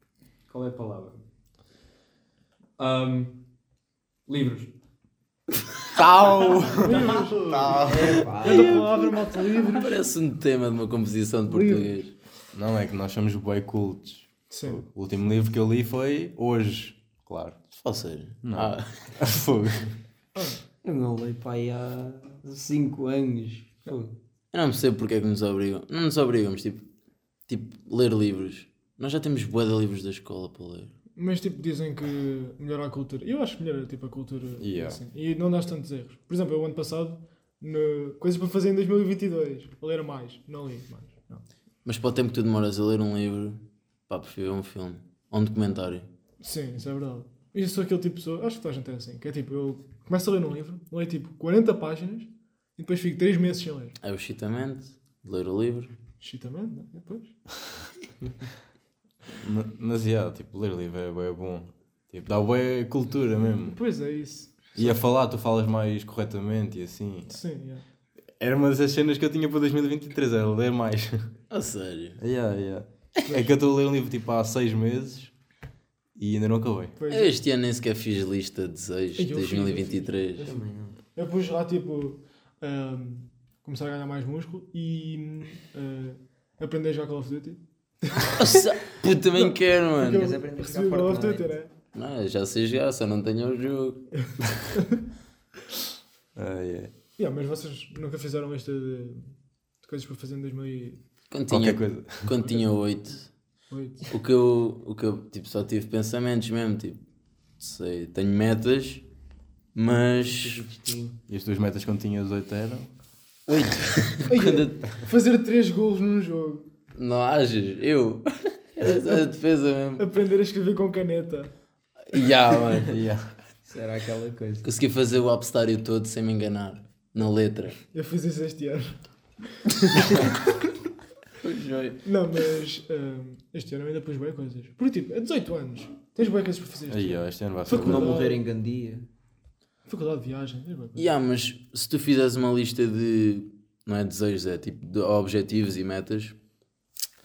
Qual é a palavra? Ahm, livros. Tau! Cada palavra moto livre. Parece um tema de uma composição de português. Não, é que nós somos boi cultos. Sim. O último livro que eu li foi hoje, claro. Ou seja, ah, Fogo. Eu não leio para aí há 5 anos. Pô, eu não percebo porque é que nos obrigam. Não nos obrigam, mas tipo, tipo ler livros. Nós já temos bué de livros da escola para ler. Mas tipo, dizem que melhora a cultura. Eu acho que melhora tipo, a cultura. Yeah. assim. E não dás tantos erros. Por exemplo, eu ano passado, no- coisas para fazer em 2022. Ler mais. Não li mais. Não. Mas para o tempo que tu demoras a ler um livro, pá, prefiro ver um filme. Ou um documentário. Sim, isso é verdade. E eu sou aquele tipo de pessoa, acho que toda a gente é assim, que é tipo, eu começo a ler um livro, leio tipo 40 páginas e depois fico 3 meses sem ler. É o excitamento de ler o livro. Excitamento, não é? Depois. Ma- Mas, yeah, tipo, ler livro é bué bom. Tipo, dá bué cultura mesmo. Pois é isso. E a falar, tu falas mais corretamente e assim. Sim, é. yeah. Era uma das cenas que eu tinha para 2023, era ler mais. A sério. yeah, yeah. É que eu estou a ler um livro tipo há seis meses e ainda não acabei. Pois Eu é. este ano nem sequer fiz lista de desejos de Eu fiz, eu 2023. fiz, eu também não. Eu pus lá tipo ahm, começar a ganhar mais músculo e ah, aprender a jogar Call of Duty. Nossa, puto, também quero, mano. Queres aprender a jogar recebi o Call of Fortnite? Duty, né? Não, eu já sei jogar, só não tenho o jogo. Ah, yeah. Yeah, mas vocês nunca fizeram esta de, de coisas para fazer em 2008? Quando tinha, Qualquer coisa. quando tinha 8, O que eu, o que eu tipo, só tive pensamentos mesmo, tipo, sei, tenho metas, mas E as tuas metas quando tinhas 8 eram? Ai, Fazer 3 gols num jogo. não ages, eu, essa é a defesa mesmo. Aprender a escrever com caneta. Ya, mano. Yeah. Será aquela coisa? Consegui fazer o abstário todo sem me enganar, na letra. Eu fiz isso este ano. Não, mas ahm, este ano eu ainda pus bem coisas. Porque tipo, é 18 anos. Tens bem coisas para fazer este Aí, ano. ó, este ano vai ser Foi bom. com- Não morrer em Gandia. Faculdade de viagem, tens bué coisas. Ya, mas se tu fizeres uma lista de, não é desejos, é tipo, de objetivos e metas,